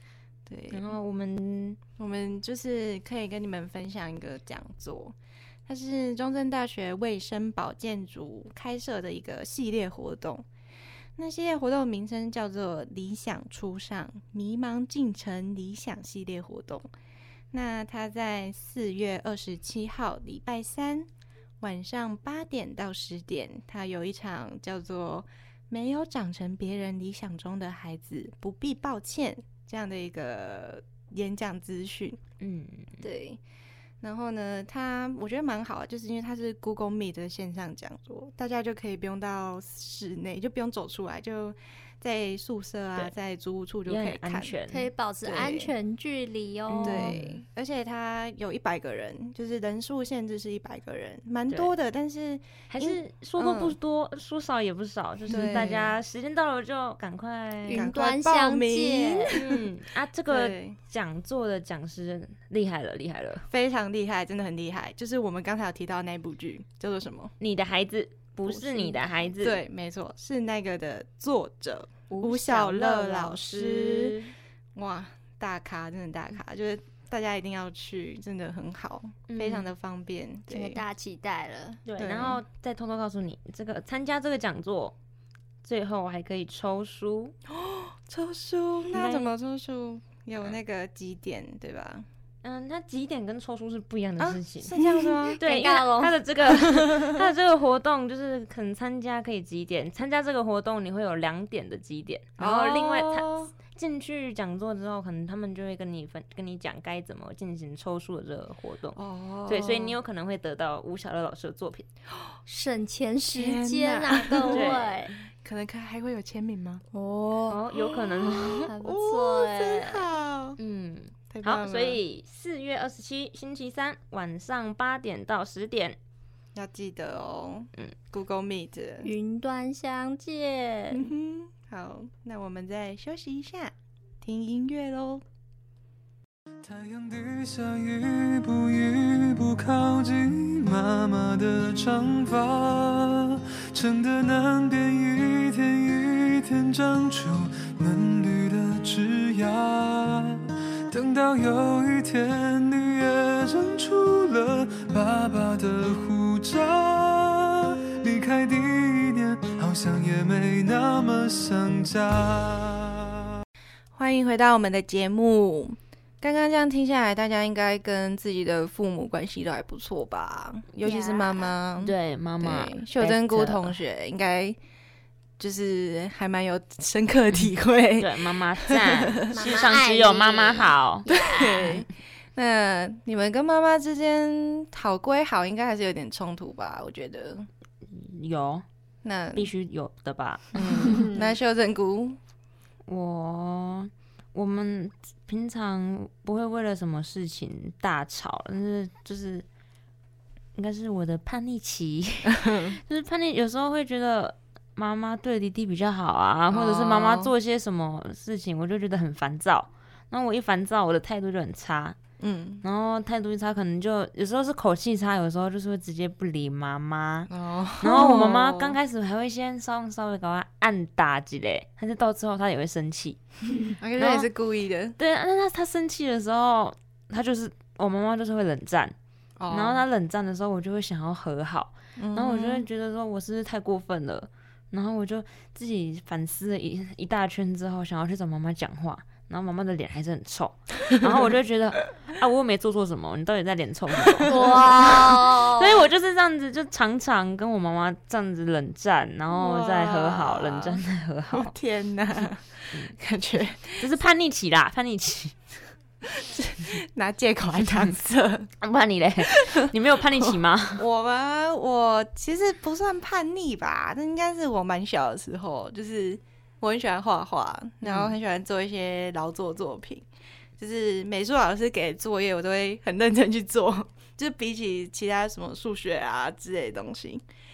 对，然后我们嗯我们就是可以跟你们分享一个讲座，它是中正大学卫生保健组开设的一个系列活动。那系列活动名称叫做“理想初上迷茫进程理想系列活动”。那它在四月二十七号礼拜三晚上八点到十点，它有一场叫做“没有长成别人理想中的孩子不必抱歉”这样的一个演讲资讯。嗯，对，然后呢，它我觉得蛮好的，啊就是因为它是 Google Meet 的线上讲座，大家就可以不用到室内，就不用走出来，就在宿舍啊，对在租屋处就也可以很看安。全，可以保持对嗯安全距离哦。对，而且它有一百个人，就是人数限制是一百个人，蛮多的。但是还因嗯是说多不多，说少也不少，就是对嗯大家时间到了就赶快。云赶快端报相名见嗯啊， 这个对，讲座的讲师厉害了，厉害了！非常厉害，真的很厉害。就是我们刚才有提到那部剧叫做什么？你的孩子不是是你的孩子，，对，没错，是那个的作者吴吴小小乐乐老老师师。哇，大咖，真的大咖，就是大家一定要去，真的很好，非常的方便。这个对，大期待了。嗯对，对然后再偷偷告诉你，这个参加这个讲座，最后还可以抽书，抽书那那怎么抽书？有那个几点对吧？嗯，那几点跟抽书是不一样的事情。啊是这样子吗？对，因尴为尬咯他的这个他的这个活动就是肯参加可以几点，参加这个活动你会有两点的几点， 然后另外他哦进去讲座之后，可能他们就会跟你分跟你讲该怎么进行抽书的这个活动。哦，对，所以你有可能会得到吴小乐老师的作品。省钱时天间哪 啊，各对位可能可还会有签名吗？哦，哦，有可能。 还不错哦，真哎。好，嗯，太棒呃好，了所以四月二十七星期三晚上八点到十点，要记得哦。嗯嗯，Google Meet。云端相见，嗯哼，好，那我们再休息一下，听音乐喽。太阳底下一步一步靠近，妈妈的长发衬得南边一天一天长出嫩绿的枝芽。等到有一天你也长出了爸爸的胡渣，离开第一年，好像也没那么想家。欢迎回到我们的节目。刚刚这样听下来，大家应该跟自己的父母关系都还不错吧？尤其是妈妈对妈妈对秀珍姑 better 同学应该就是还蛮有深刻体会。 对妈妈嗯 赞，妈世妈上爱只有你妈妈好。对，那你们跟妈妈之间好归好，应该还是有点冲突吧？我觉得。有那必须有的吧？ 嗯，那修正菇，我我们平常不会为了什么事情大吵，但是就是应该是我的叛逆期，就是叛逆，有时候会觉得。妈妈对弟弟比较好啊，或者是妈妈哦做些什么事情，我就觉得很烦躁。那我一烦躁，我的态度就很差，嗯，然后态度一差，可能就有时候是口气差，有时候就是会直接不理妈妈。哦， 然后我妈妈刚开始还会先稍稍微给我按打几嘞，但是到最后她也会生气。我觉得啊也是故意的，对，但是她她生气的时候，她就是我妈妈就是会冷战，然后她冷战的时候，我就会想要和好，哦嗯，然后我就会觉得说我是不是太过分了，然后我就自己反思了一一大圈之后，想要去找妈妈讲话。然后妈妈的脸还是 很臭，然后我就觉得啊，我又没做错什么，你到底在脸臭什 么？哦哇，哦所以我就是这样子，就常常跟我妈妈这样子冷战，然后再和好，哇冷战再和 哦好，天哪，感觉这是叛逆期 啦，叛逆期。拿借口来搪塞。啊不然 你嘞，你没有叛逆期吗？ 我吗？我其实不算叛逆吧，那应该是我蛮小的时候，就是我很喜欢画画，然后很喜欢做一些劳作作品，就是美术老师给作业，我都会很认真去做， 就是比起其他什么数学啊之类的东西。